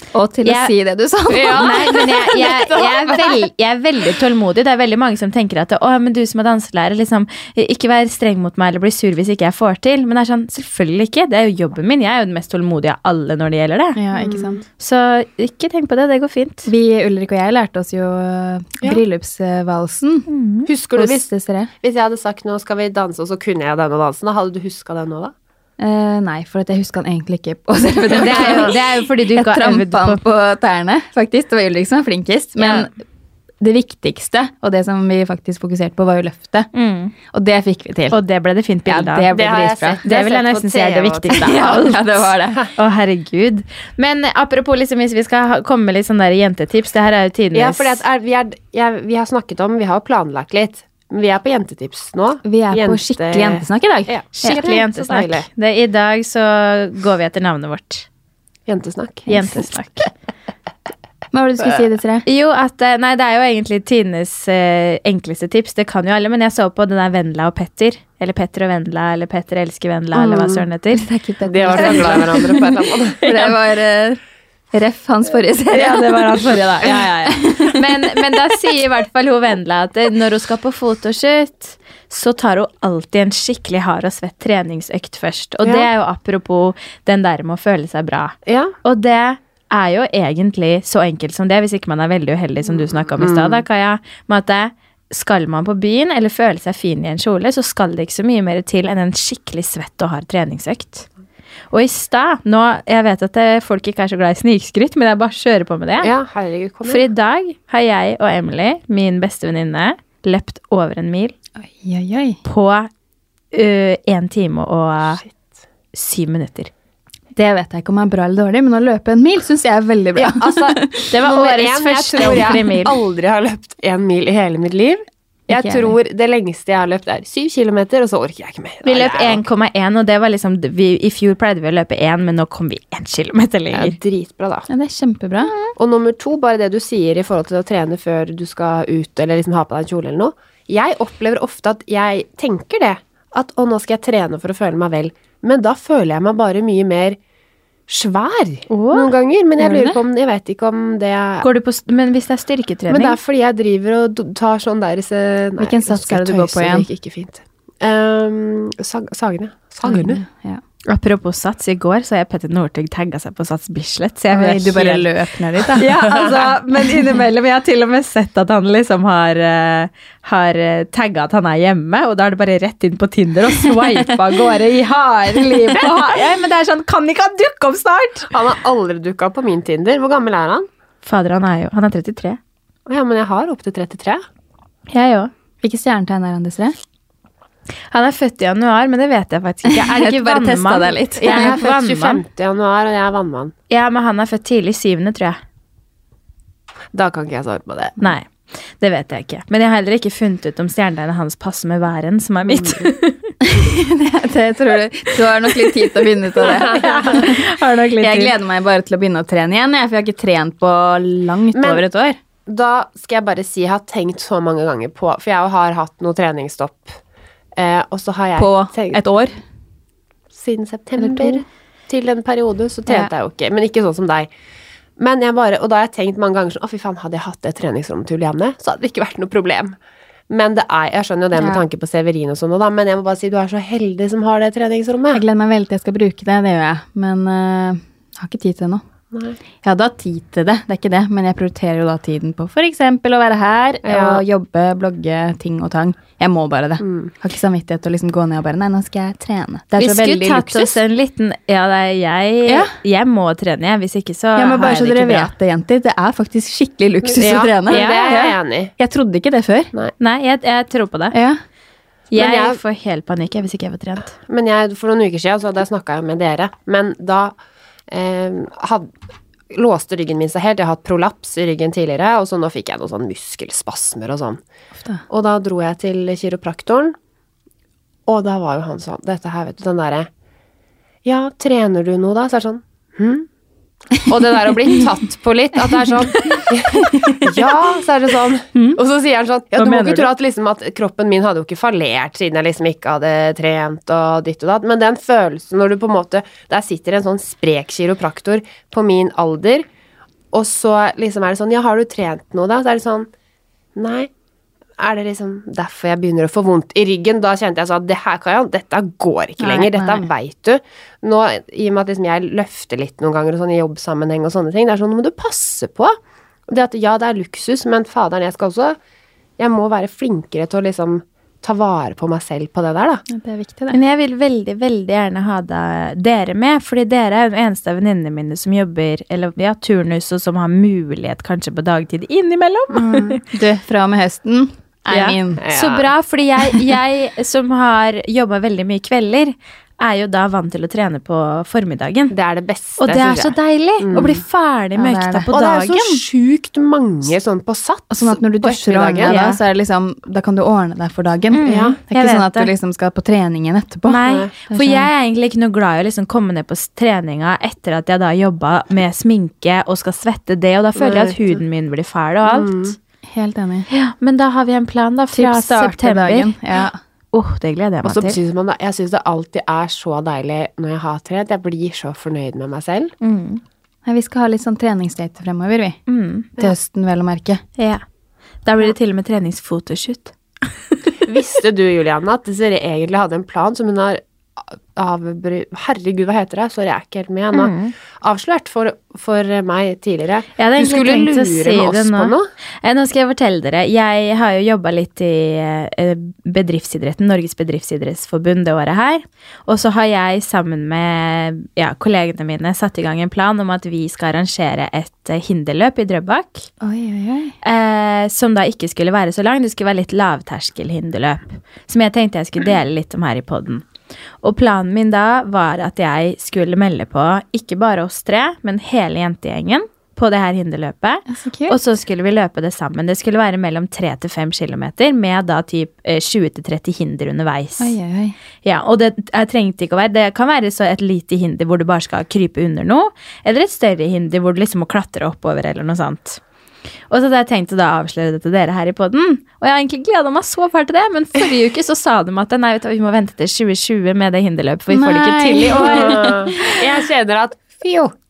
Og til Jeg- å si det du sa nå. Nei, men jeg, jeg, jeg, er veld, jeg er veldig tålmodig. Det er veldig mange som tenker at å, men du som er danselærer, liksom, ikke vær streng mot meg eller bli sur hvis ikke jeg får til. Men det er sånn, selvfølgelig ikke. Det er jo jobben min. Jeg er jo den mest tålmodige av alle når det gjelder det. Ja, ikke sant. Så ikke tenk på det. Det går fint. Vi, Ulrik og jeg, lærte oss jo eh, bryllupsvalsen. Mm. Husker du Hos hvis, dessere. hvis jeg hadde sagt nå skal vi danse, og så kunne jeg denne dansen, da hadde du huska den nå, da? Eh, nei, for at jeg huska han egentlig ikke på selve Det er jo, det er jo fordi du Jeg ikke har øvd trampa på han på tærne, faktisk. Det var Ulrik som var flinkest. Men det viktigste, og det som vi faktisk fokuserte på, var jo løftet. mm. Og det fikk vi til. Og det ble det fint Ja, bilde av. det ble Det har jeg dritbra. sett. Det vil jeg sett på nesten si er det TV og viktigste sånn. av alt. Ja, det var det. Å, herregud. Men apropos, liksom, hvis vi skal ha- komme med litt sånne der jentetips Det her er jo tidenes Ja, for vi, er- jeg- vi har snakket om, vi har jo planlagt litt, men vi er på jentetips nå. Vi er på Jente- skikkelig jentesnakk i dag. Ja, skikkelig Ja, så jentesnakk. deilig. Det, I dag så går vi etter navnet vårt. Jentesnakk. Jentesnakk. Hva var det du skulle si, Desiree? Jo, at eh, Nei, det er jo egentlig tidenes eh, enkleste tips. Det kan jo alle, men jeg så på den der Vendela og Petter. Eller Petter og Vendela, eller Petter elsker Vendela, eller hva søren det heter. Det er ikke Petter. Det var så glad i hverandre på en eller annen måte. For det var eh, ref hans forrige serie. Ja, det var han forrige, da. Ja, ja, ja. Men, men da sier i hvert fall hun Vendela at eh, når hun skal på fotoshoot, så tar hun alltid en skikkelig hard og svett treningsøkt først. Og Ja. det er jo apropos den der med å føle seg bra. Ja. Og det er jo egentlig så enkelt som det, hvis ikke man er veldig uheldig, som du snakka om i stad, Mm. da, Kaja. Med at det, skal man på byen eller føle seg fin i en kjole, så skal det ikke så mye mer til enn en skikkelig svett og hard treningsøkt. Og i stad nå, Jeg vet at eh, folk ikke er så glad i snikskryt, men jeg bare kjører på med det. ja, herregud, kom For i dag har jeg og Emily, min beste venninne, løpt over en mil Oi, oi, oi. på én time og syv minutter. Det vet jeg ikke om er bra eller dårlig, men å løpe en mil syns jeg er veldig bra. Det var Nummer årets én, første jeg tror ordentlige jeg mil. aldri har løpt en mil i hele mitt liv. Jeg Ikke jeg tror det lengste jeg har løpt, er syv kilometer, og så orker jeg ikke mer. Vi Nei, løp det er jo- 1,1, og det var liksom vi, I fjor pleide vi å løpe 1, men nå kom vi 1 kilometer Det er lenger. dritbra, da. Ja, det er kjempebra. Og nummer to, bare det du sier i forhold til å trene før du skal ut, eller liksom ha på deg en kjole eller noe. Jeg opplever ofte at jeg tenker det. At å, nå skal jeg trene for å føle meg vel. Men da føler jeg meg bare mye mer svær noen ganger. Men jeg Gjør du lurer det? på om Jeg vet ikke om det er Går du på, st- men hvis det er styrketrening Men det er fordi jeg driver og do- tar sånn der se, nei, Hvilken nå skal sats er det jeg du går tøyse, på igjen? Det gikk ikke fint. Ehm, sag, sagene. Sagene? Ja. Apropos Sats, i går så jeg Petter Northug tagga seg på Sats Bislett. Så jeg Oi, vet du bare helt- løp ned dit, da. Ja, altså, men innimellom. Jeg har til og med sett at han liksom har, eh, har eh, tagga at han er hjemme, og da er det bare rett inn på Tinder og swipa av gårde i harde livet. Ja, men det er sånn, kan ikke han dukke opp snart? Han har aldri dukka opp på min Tinder. Hvor gammel er han? Fader, han er jo Han er 33. Å Ja, men jeg har opptil 33. Jeg òg. Hvilket stjernetegn er han, Desiree? Han er født i januar, men det vet jeg faktisk ikke. Er det ikke Bare testa vannmann? deg litt. Jeg Jeg er er født vannmann. 25. januar, og jeg er vannmann. Ja, men han er født tidlig syvende, tror jeg. Da kan ikke jeg svare på det. Nei, det vet jeg ikke. Men jeg har heller ikke funnet ut om stjernetegnet hans passer med væren, som er mitt. Det tror du. Du har nok litt tid til å finne ut av det. har nok litt Jeg tid. gleder meg bare til å begynne å trene igjen, jeg, for jeg har ikke trent på langt Men- over et år. Da skal jeg bare si jeg har tenkt så mange ganger på For jeg har hatt noe treningsstopp. Eh, og så har jeg På tenkt et år. siden september til en periode, så trente Ja. jeg jo ikke. Men ikke sånn som deg. Men jeg bare, og da har jeg tenkt mange ganger sånn Å, fy faen, hadde jeg hatt det treningsrommet til Julianne, så hadde det ikke vært noe problem. Men det er, jeg skjønner jo det med Ja. tanke på Severin og sånn, og da, men jeg må bare si du er så heldig som har det Jeg treningsrommet. gleder meg veldig til jeg skal bruke det, det gjør jeg. Men eh, jeg har ikke tid til det nå. Nei. Jeg hadde hatt tid til det, det er ikke det, men jeg prioriterer jo da tiden på f.eks. å være her Ja. og jobbe, blogge, ting og tang. Jeg må bare det. Har ikke samvittighet til å liksom gå ned og bare Nei, nå skal jeg trene. Det er Vi så skulle veldig tatt luksus. oss en liten Ja, det er jeg, Ja. jeg må trene, jeg. Hvis ikke, så Ja, men bare har jeg så det dere ikke bra. vet det, jenter. Det er faktisk skikkelig luksus Ja, å trene. Det er jeg enig i. Jeg trodde ikke det før. Nei, jeg, jeg tror på det. Ja. Jeg, jeg- får helt panikk jeg, hvis ikke jeg får trent. Men jeg, for noen uker siden så hadde jeg snakka med dere, men da eh, had, låste ryggen min seg helt. Jeg har hatt prolaps i ryggen tidligere, og så nå fikk jeg noen sånn muskelspasmer og sånn. Og da dro jeg til kiropraktoren, og da var jo han sånn Dette her, vet du, den derre Ja, trener du noe da? Så er det sånn Hm? Og det der å bli tatt på litt, at det er sånn Ja, så er det sånn. Og så sier han sånn Ja, Mm. Hva du må mener ikke du? tro at, liksom, at kroppen min hadde jo ikke fallert siden jeg liksom ikke hadde trent og ditt og datt, men den følelsen når du på en måte Der sitter en sånn sprek kiropraktor på min alder, og så liksom er det sånn Ja, har du trent noe da? Så er det sånn Nei. Er det liksom derfor jeg begynner å få vondt i ryggen? Da kjente jeg sånn at det her, Kaja, dette går ikke Nei, lenger. Dette nei. veit du. Nå, i og med at liksom jeg løfter litt noen ganger og sånn i jobbsammenheng og sånne ting, det er sånn, nå må du passe på. Det at ja, det er luksus, men faderen, jeg skal også Jeg må være flinkere til å liksom ta vare på meg selv på det der, da. Det er viktig, Men jeg vil veldig veldig gjerne ha deg- dere med, fordi dere er den eneste av venninnene mine som jobber eller vi har turnus, og som har mulighet kanskje på dagtid innimellom. Du, fra og med høsten er Ja. min. Så bra, fordi jeg, jeg som har jobba veldig mye kvelder, er jo da vant til å trene på formiddagen. Det er det beste, Og det er så synes jeg. deilig å bli ferdig med Ja, det er økta det. på Og det er dagen. så sjukt mange sånn på sats. Og sånn at når du på dusjer og ordner deg, ettermiddagen. da, Ja. så er det liksom, da kan du ordne deg for dagen. Ja, jeg det er ikke sånn vet at du det. liksom skal på treningen etterpå. Nei, er for sånn- jeg er egentlig ikke noe glad i å liksom komme ned på s- treninga etter at jeg da jobba med sminke og skal svette det, og da føler jeg at Nei, vet huden min blir fæl og alt. Helt enig. Ja, men da har vi en plan, da, fra Tips starter september. dagen, ja. Åh, det gleder jeg Og så meg til. synes man da, jeg syns det alltid er så deilig når jeg har trent. Jeg blir så fornøyd med meg selv. Nei, vi skal ha litt sånn treningsdate fremover, vi. Mm, Til høsten, vel å merke. ja. Da blir det til og med treningsfotoshoot. Visste du, Julianne, at Desiree egentlig hadde en plan som hun har avbry... Herregud, hva heter det? Sorry, jeg er ikke helt med ennå. Avslørt for, for meg tidligere. Mm. Jeg hadde du egentlig skulle tenkt å lure si med det oss nå. på noe. Eh, Nå skal jeg fortelle dere. Jeg har jo jobba litt i eh, bedriftsidretten, Norges bedriftsidrettsforbund det året her. Og så har jeg sammen med ja, kollegene mine satt i gang en plan om at vi skal arrangere et eh, hinderløp i Drøbak. Oi, oi, oi. Eh, som da ikke skulle være så lang. Det skulle være litt lavterskel hinderløp. Som jeg tenkte jeg skulle dele litt om her i poden. Og planen min da var at jeg skulle melde på ikke bare oss tre, men hele jentegjengen på det her hinderløpet. Ja, så kult. Og så skulle vi løpe det sammen. Det skulle være mellom 3 til 5 km med da typ eh, 20 til 30 hinder underveis. Oi, oi, oi. Ja, og det jeg trengte ikke å være. Det kan være så et lite hinder hvor du bare skal krype under noe, eller et større hinder hvor du liksom må klatre oppover eller noe sånt. Og så hadde jeg tenkt å da avsløre det til dere her i podden. Og jeg har egentlig gleda meg så fælt til det, men forrige uke så sa de at nei, vet du, hva, vi må vente til 2020 med det hinderløpet, for vi får det ikke til i år. Jeg kjenner at fjo.